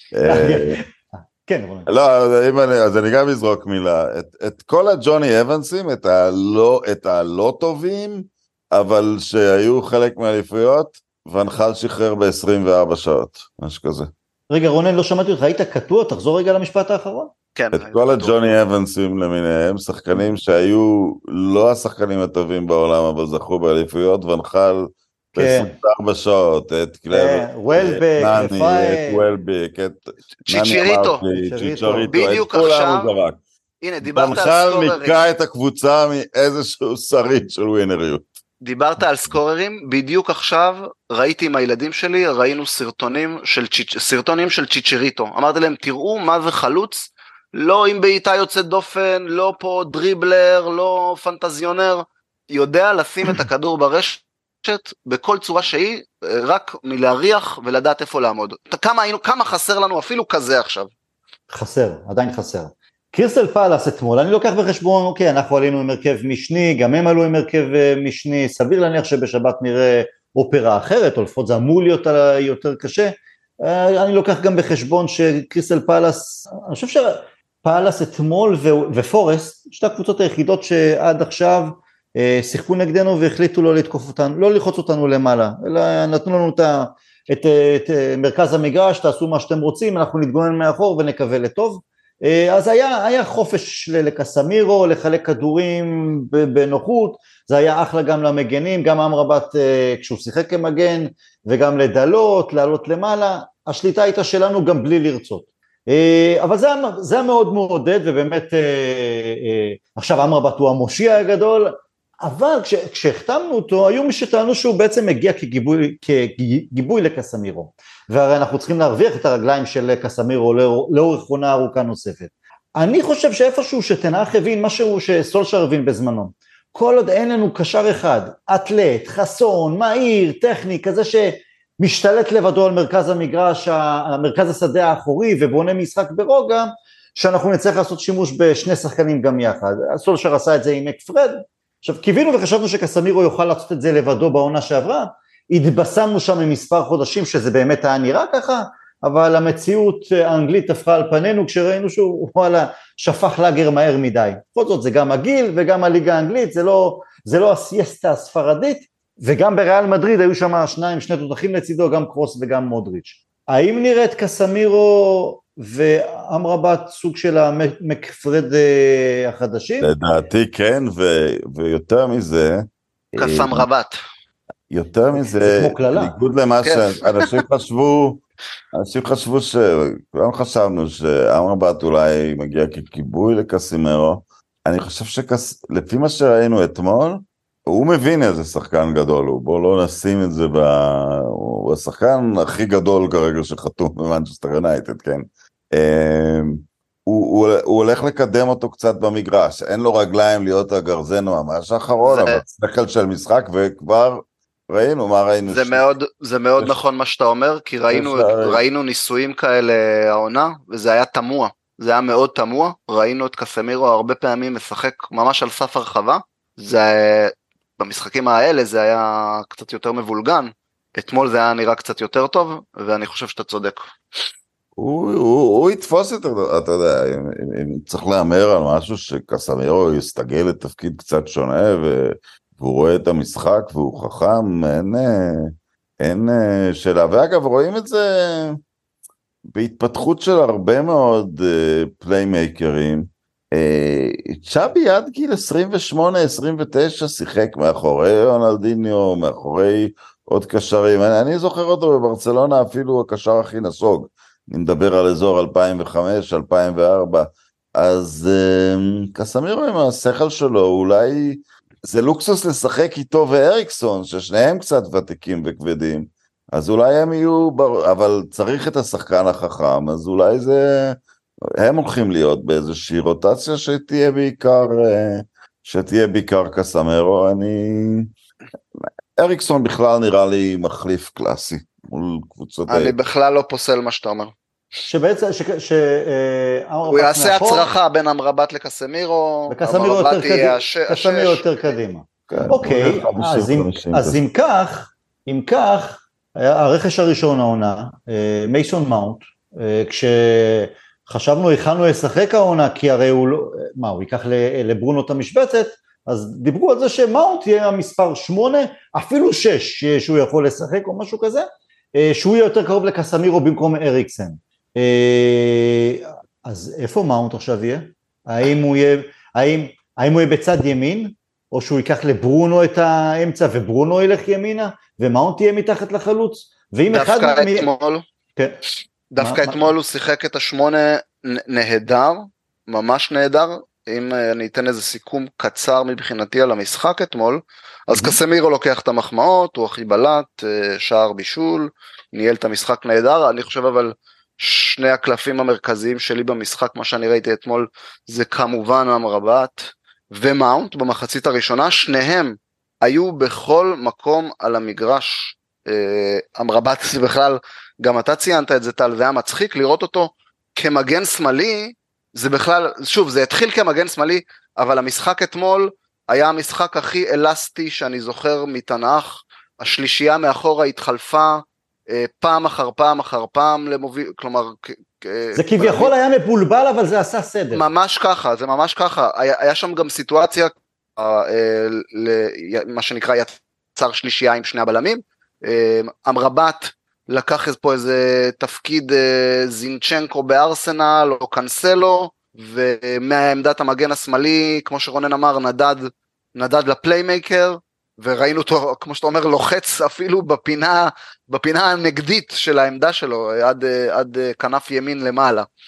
כן, רונן. לא, אז אם אני, אז אני גם אזרוק מילה. את, את כל הג'וני אבנסים, את הלא, את הלא טובים, אבל שהיו חלק מהאליפויות, ונחל שחרר ב-24 שעות, משהו כזה. רגע, רונן, לא שמעתי אותך, היית קטוע? תחזור רגע למשפט האחרון. כן. את כל הג'וני אבנסים למיניהם, שחקנים שהיו לא השחקנים הטובים בעולם, אבל זכו באליפויות, ונחל כן. ב-24 שעות, את קלבר, אה, וולבק, רפאל. את וולבק, את. צ'יצ'ריטו, בדיוק את כולם עכשיו, הוא זרק. הנה, דיברת על סקוררים. ניקה את הקבוצה מאיזשהו שריד של ווינריות. דיברת על סקוררים, בדיוק עכשיו ראיתי עם הילדים שלי, ראינו סרטונים של, צ'יצ'... סרטונים של צ'יצ'ריטו. אמרתי להם, תראו מה זה חלוץ, לא עם בעיטה יוצאת דופן, לא פה דריבלר, לא פנטזיונר, יודע לשים את הכדור ברשת בכל צורה שהיא, רק מלהריח ולדעת איפה לעמוד. כמה, היינו, כמה חסר לנו אפילו כזה עכשיו. חסר, עדיין חסר. קריסטל פאלאס אתמול, אני לוקח בחשבון, אוקיי, אנחנו עלינו עם הרכב משני, גם הם עלו עם הרכב אה, משני, סביר להניח שבשבת נראה אופרה אחרת, או לפחות זה אמור להיות אה, יותר קשה. אה, אני לוקח גם בחשבון שקריסטל פאלאס, אני חושב שפאלאס אתמול ו- ופורסט, שתי הקבוצות היחידות שעד עכשיו שיחקו נגדנו והחליטו לא לתקוף אותנו, לא ללחוץ אותנו למעלה, אלא נתנו לנו את, את, את, את מרכז המגרש, תעשו מה שאתם רוצים, אנחנו נתגונן מאחור ונקווה לטוב. אז היה, היה חופש לקסמירו, לחלק כדורים בנוחות, זה היה אחלה גם למגנים, גם אמרבת כשהוא שיחק כמגן, וגם לדלות, לעלות למעלה, השליטה הייתה שלנו גם בלי לרצות. אה, אבל זה, היה מאוד מעודד ובאמת אה, אה, עכשיו אמרבת הוא המושיע הגדול אבל כש, כשהחתמנו אותו היו מי שטענו שהוא בעצם מגיע כגיבוי, כגיבוי לקסמירו. והרי אנחנו צריכים להרוויח את הרגליים של קסמירו לאורך עונה ארוכה נוספת. אני חושב שאיפשהו שתנח הבין משהו שסולשר הבין בזמנו. כל עוד אין לנו קשר אחד, אתלט, חסון, מהיר, טכני, כזה שמשתלט לבדו על מרכז המגרש, מרכז השדה האחורי ובונה משחק ברוגע, שאנחנו נצטרך לעשות שימוש בשני שחקנים גם יחד. סולשר עשה את זה עם אקפרד, עכשיו קיווינו וחשבנו שקסמירו יוכל לעשות את זה לבדו בעונה שעברה, התבשמנו שם ממספר חודשים שזה באמת היה נראה ככה, אבל המציאות האנגלית הפכה על פנינו כשראינו שהוא וואלה שפך לאגר מהר מדי. בכל זאת זה גם הגיל וגם הליגה האנגלית, זה לא, זה לא הסיאסטה הספרדית, וגם בריאל מדריד היו שם שניים, שני תותחים לצידו, גם קרוס וגם מודריץ'. האם נראית קסמירו ואמרבת סוג של המקפרד אה, החדשים? לדעתי כן, ו, ויותר מזה... קסם אה, רבת. יותר מזה, בניגוד למה כן. שאנשים חשבו, אנשים חשבו ש... כולם חשבנו שאמרבת אולי מגיע ככיבוי לקסימרו. אני חושב שלפי מה שראינו אתמול, הוא מבין איזה שחקן גדול הוא, בואו לא נשים את זה ב... הוא השחקן הכי גדול כרגע שחתום במנצ'סטר יונייטד, כן? אמ, הוא, הוא, הוא הולך לקדם אותו קצת במגרש, אין לו רגליים להיות הגרזן ממש האחרון, זה... אבל שכל של משחק וכבר ראינו מה ראינו. זה ש... מאוד, זה מאוד יש... נכון מה שאתה אומר, כי ראינו, ראינו ניסויים כאלה העונה, וזה היה תמוה, זה היה מאוד תמוה, ראינו את קסמירו הרבה פעמים משחק ממש על סף הרחבה, זה, במשחקים האלה זה היה קצת יותר מבולגן, אתמול זה היה נראה קצת יותר טוב, ואני חושב שאתה צודק. הוא, הוא, הוא יתפוס את, אתה יודע, אם, אם צריך להמר על משהו שקסמירו יסתגל לתפקיד קצת שונה, ו... והוא רואה את המשחק והוא חכם, אין, אין שאלה. ואגב, רואים את זה בהתפתחות של הרבה מאוד פליימייקרים. צ'אבי עד גיל 28-29 שיחק מאחורי רונלדיניו, מאחורי עוד קשרים. אני, אני זוכר אותו בברצלונה אפילו הקשר הכי נסוג. אני מדבר על אזור 2005-2004. אז קסמירו עם השכל שלו אולי זה לוקסוס לשחק איתו ואריקסון, ששניהם קצת ותיקים וכבדים, אז אולי הם יהיו, בר... אבל צריך את השחקן החכם, אז אולי זה, הם הולכים להיות באיזושהי רוטציה שתהיה בעיקר, אה, שתהיה בעיקר קסמרו, אני... אריקסון בכלל נראה לי מחליף קלאסי מול קבוצות... אני בכלל לא פוסל מה שאתה אומר. שבעצם, ש... ש... אה, הוא יעשה הצרחה בין אמרבת לקסמירו, וקסמירו יותר קדימה, קסמירו יותר קדימה. כן, אוקיי, אז אם כך, אם כך, הרכש הראשון העונה, אה, מייסון מאונט, אה, כשחשבנו היכן הוא ישחק העונה, כי הרי הוא לא, מה, הוא ייקח לברונו את המשבצת, אז דיברו על זה שמאונט יהיה המספר 8, אפילו 6 שהוא יכול לשחק או משהו כזה, שהוא יהיה יותר קרוב לקסמירו במקום אריקסן. אה, אז איפה מאונט עכשיו יהיה? האם הוא יהיה, האם, האם הוא יהיה בצד ימין, או שהוא ייקח לברונו את האמצע וברונו ילך ימינה, ומאונט יהיה מתחת לחלוץ? ואם אחד... דווקא אתמול, כן. דווקא מה, אתמול מה? הוא שיחק את השמונה נהדר, ממש נהדר. אם אה, אני אתן איזה סיכום קצר מבחינתי על המשחק אתמול, אז קסמירו לוקח את המחמאות, הוא הכי בלט, אה, שער בישול, ניהל את המשחק נהדר, אני חושב אבל שני הקלפים המרכזיים שלי במשחק, מה שאני ראיתי אתמול, זה כמובן אמרבת ומאונט במחצית הראשונה, שניהם היו בכל מקום על המגרש. אה, אמרבת זה בכלל, גם אתה ציינת את זה טל, זה היה מצחיק לראות אותו כמגן שמאלי, זה בכלל, שוב, זה התחיל כמגן שמאלי, אבל המשחק אתמול היה המשחק הכי אלסטי שאני זוכר מתנ"ך, השלישייה מאחורה התחלפה, אה, פעם אחר פעם אחר פעם למוביל, כלומר... זה כביכול היה מבולבל אבל זה עשה סדר. ממש ככה, זה ממש ככה. היה, היה שם גם סיטואציה, אה, מה שנקרא יצר שלישייה עם שני הבלמים. אה, אמרבת לקח פה איזה תפקיד זינצ'נקו בארסנל או קאנסלו, ומעמדת המגן השמאלי, כמו שרונן אמר, נדד, נדד לפליימייקר. וראינו אותו, כמו שאתה אומר, לוחץ אפילו בפינה, בפינה הנגדית של העמדה שלו, עד, עד כנף ימין למעלה.